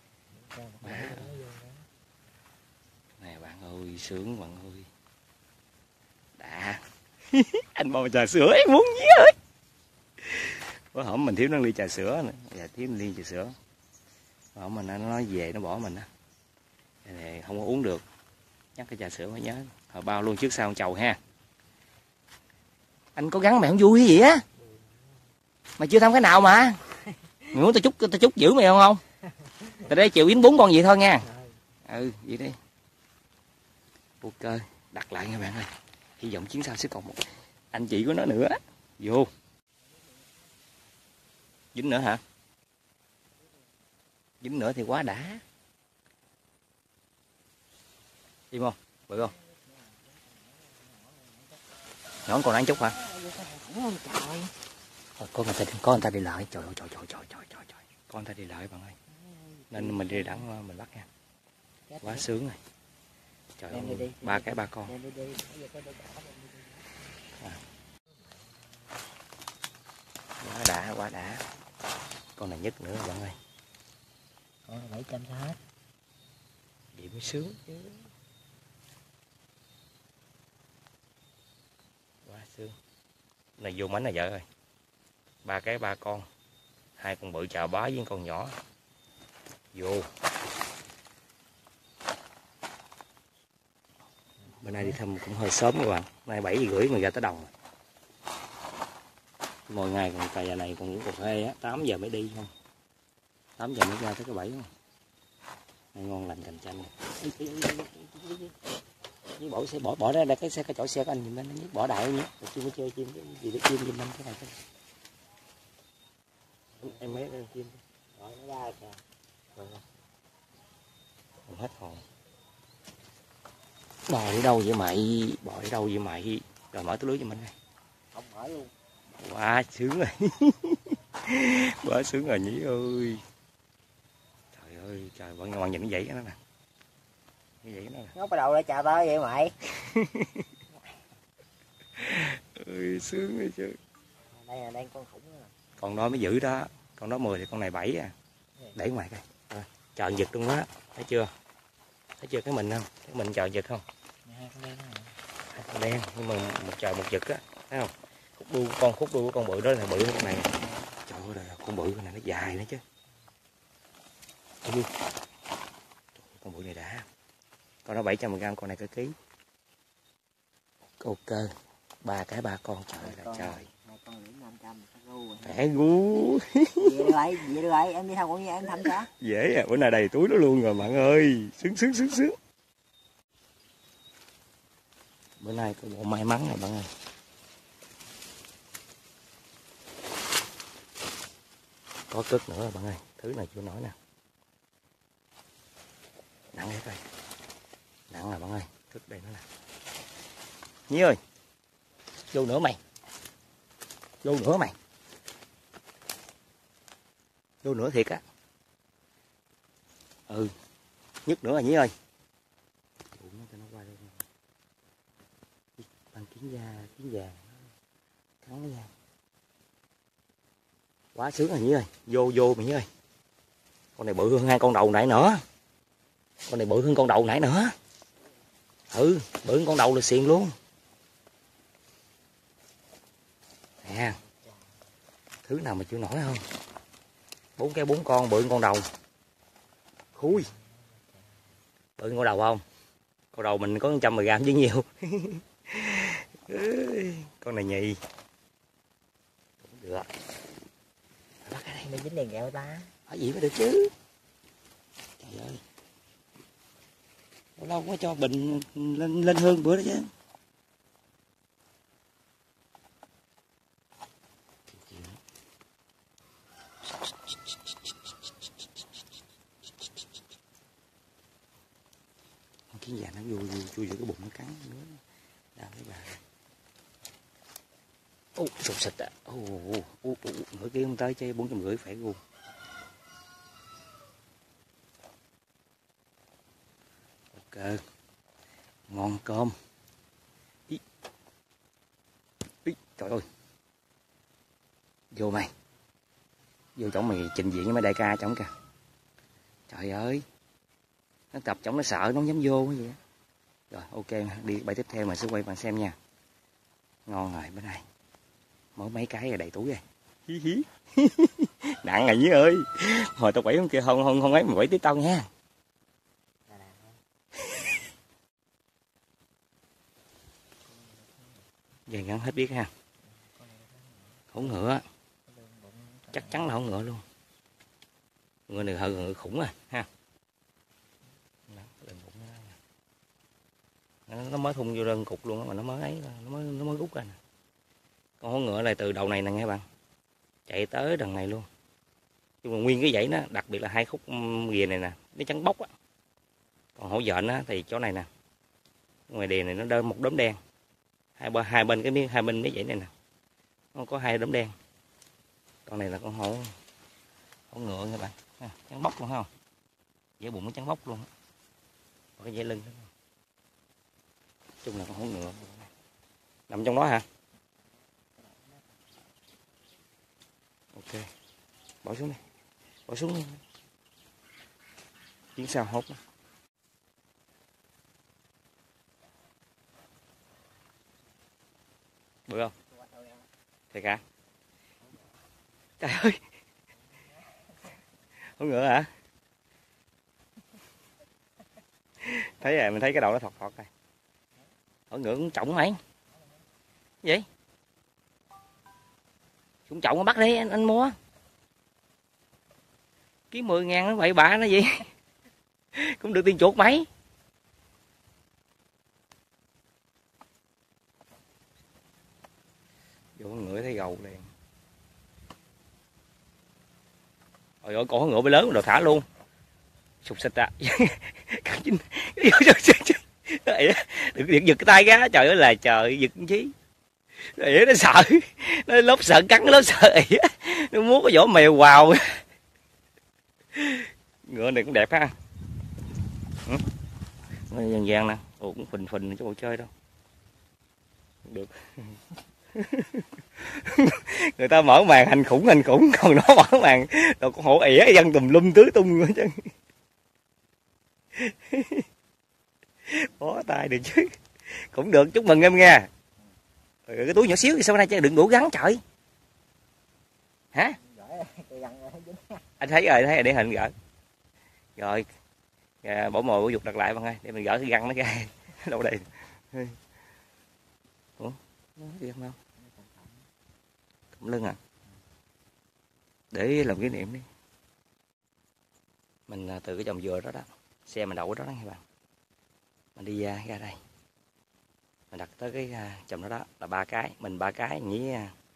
Nè bạn ơi, sướng bạn ơi. Đã. Anh mong trà sữa, em muốn gì ơi bữa hổm mình thiếu nó ly trà sữa nữa dạ, thiếu ly trà sữa. Bữa hổm mình, nó nói về, nó bỏ mình á. Không có uống được. Nhắc cái trà sữa mới nhớ. Hồi bao luôn trước sau chầu ha. Anh có gắn mày không vui cái gì á. Mày chưa thăm cái nào mà. Mày muốn tao chúc tao chúc giữ mày không không? Tao đây chịu yến bốn con vậy thôi nha. Ừ vậy đi. Ok đặt lại nha bạn ơi. Hy vọng chuyến sau sẽ còn một anh chị của nó nữa. Vô dính nữa hả? Dính nữa thì quá đã. Im không? Bự không? Nhỏ còn ăn chút hả? Thôi, có người ta có người ta đi lại. Trời ơi trời trời trời trời trời trời. Có người ta đi lại bạn ơi. Nên mình đi đẳng mình bắt nha. Quá sướng rồi. Trời ơi ba cái ba con. Đi. quá đã quá đã con này nhất nữa bạn ơi. Con này bảy trăm sao hết. Vậy mới sướng chứ. Quá sướng. Này vô mảnh là vợ ơi. Ba cái ba con. Hai con bự chào bá với con nhỏ. Vô. Bữa nay đi thăm cũng hơi sớm các bạn. Nay bảy rưỡi mà ra tới đồng. rồi mỗi ngày còn cà này còn uống cà phê á tám giờ mới đi không? Tám giờ mới ra tới cái bảy không? Này ngon lành cành chanh với bỏ xe bỏ bỏ ra đây cái xe cái chỗ xe của anh nhìn anh nhé bỏ đại nhé? Chim có chơi chim cái gì để chim giùm anh cái này cái em, mấy em chim. Rồi nó ra kìa. Rồi. Không hết hồn. Bò đi đâu vậy mày? Bò đi đâu vậy mày? Rồi mở túi lưới cho mình này Không mở luôn quá sướng rồi. Quá sướng rồi nhí ơi. Trời ơi trời vẫn ngoan nhìn cái dãy đó nè. Cái dãy đó nè. Ngóc cái đầu lại chào tao vậy mày. Ơi sướng rồi chứ. Đây là đang con khủng nè con đó mới giữ đó. Con đó 10 thì con này 7 à. Để ngoài coi. Rồi, chờ giật luôn đó thấy chưa? Thấy chưa cái mình không? Cái mình chờ giật không? Hai con đen đó nè Hai con đen nhưng mà một chờ một giật á. Thấy không khúc đuôi con khúc đuôi của con bự đó là bự con này. Trời ơi con bự con này nó dài nữa chứ? Trời, con bự này đã. Con đó 700 gram con này cái ký. Ok. Ba cái ba con. Trời là Con. trời. Hai con lưỡng Nó Vậy rồi. Vậy rồi Em đi thăm con nhà em thăm sao dễ à bữa nay đầy túi nó luôn rồi bạn ơi. Sướng sướng sướng sướng. Bữa nay có bộ may mắn rồi bạn ơi có cất nữa rồi bạn ơi. Thứ này chưa nói nè. Nặng hết rồi nặng là bạn ơi. Cất đây nữa nè. Nhi ơi. Vô nữa mày. Vô nữa mày. Vô nữa thiệt á. Ừ. Nhất nữa rồi nhí ơi. Ủa, bằng kiến da kiến vàng cắn nó ra quá sướng rồi nhí ơi. Vô vô mày nhí ơi. Con này bự hơn hai con đầu nãy nữa. Con này bự hơn con đầu nãy nữa. Ừ bự hơn con đầu là xiên luôn. Nè, thứ nào mà chịu nổi không? Bốn cái bốn con, bự hơn con đầu. Khui. Bự hơn con đầu không? Con đầu mình có 110 gram chứ nhiều. Con này nhì. Cũng được. Mày dính đèn gẹo ta. Ở gì mới được chứ. Trời ơi. Lâu lâu quá cho bình lên lên hương bữa đó chứ. Con kiến già nó vui vui chui vô cái bụng nó cắn. Nữa đau cái bà. Ồ, sụp xịt ạ, à. ô ô ồ, ô ngựa kia không tới chơi bốn trăm rưỡi phải luôn ok ngon cơm. Ý. Ý. trời ơi. Vô mày. Vô chỗ mày trình diễn với mấy đại ca trong kìa. Trời ơi. Nó tập trong nó sợ nó không dám vô cái gì á. Rồi ok đi bài tiếp theo mình sẽ quay bạn xem nha. Ngon rồi bên này mở mấy cái rồi đầy túi rồi hí hí. Nặng rồi nhí ơi. Hồi tao quẩy không kia không không không ấy mà quẩy tiếp tao nha. Giờ gắn hết biết ha. Hổ ngựa. Chắc chắn là hổ ngựa luôn. Ngựa này hơi ngựa khủng à ha. Nó. Mới thun vô đơn cục luôn mà nó mới ấy nó mới nó mới rút ra nè con hổ ngựa này từ đầu này nè nghe bạn. Chạy tới đằng này luôn. Nhưng mà nguyên cái dãy nó, đặc biệt là hai khúc ghìa này nè, nó trắng bóc á. Còn hổ dện á thì chỗ này nè. Ngoài đèn này nó đơn một đốm đen. Hai bên hai bên cái miếng, hai bên cái dãy này nè. Nó có hai đốm đen. Con này là con hổ hổ ngựa các bạn. Trắng bóc luôn không dễ bụng nó trắng bóc luôn. Còn cái dãy lưng đó. chung là con hổ ngựa. Nằm trong đó hả? Ok. Bỏ xuống đi. Bỏ xuống đi. Chuyến sao hốt bự không? Thiệt hả? Trời ơi. Không ngựa hả? Thấy rồi mình thấy cái đầu nó thọt thọt này. Ở ngựa cũng trọng mày vậy xuống trọng nó bắt đi anh, anh mua. Kiếm 10 ngàn nó bậy bạ nó gì cũng được tiền chuột mấy. Vô con ngựa thấy gầu liền. Rồi ơi con ngựa bị lớn rồi thả luôn. Sụp xịt à đừng giật cái tay ra trời ơi là trời giật chí ỉa nó sợ. Nó lốp sợ cắn lốp sợ ỉa. Nó muốn có vỏ mèo vào. Ngựa này cũng đẹp ha. Ừ. Nó dần dần nè. Ồ cũng phình phình cho bộ chơi đâu. Được. Người ta mở màn hành khủng hành khủng, còn nó mở màn đồ con hổ ỉa, dân tùm lum tứ tung nữa chứ. Bó tay được chứ. Cũng được, chúc mừng em nghe ừ, cái túi nhỏ xíu thì sau này chứ đừng đủ gắn trời? Hả? Anh thấy rồi thấy rồi để hình gỡ rồi à, bỏ mồi bỏ dục đặt lại bạn ơi để mình gỡ cái găng nó ra. Đâu đây ủa? Nó gì không đâu cụm lưng à? Để làm kỷ niệm đi. Mình à, từ cái dòng dừa đó đó xe mình đậu ở đó đó các bạn mình đi ra, ra đây mình đặt tới cái à, chồng đó đó là ba cái. Mình ba cái nhí à,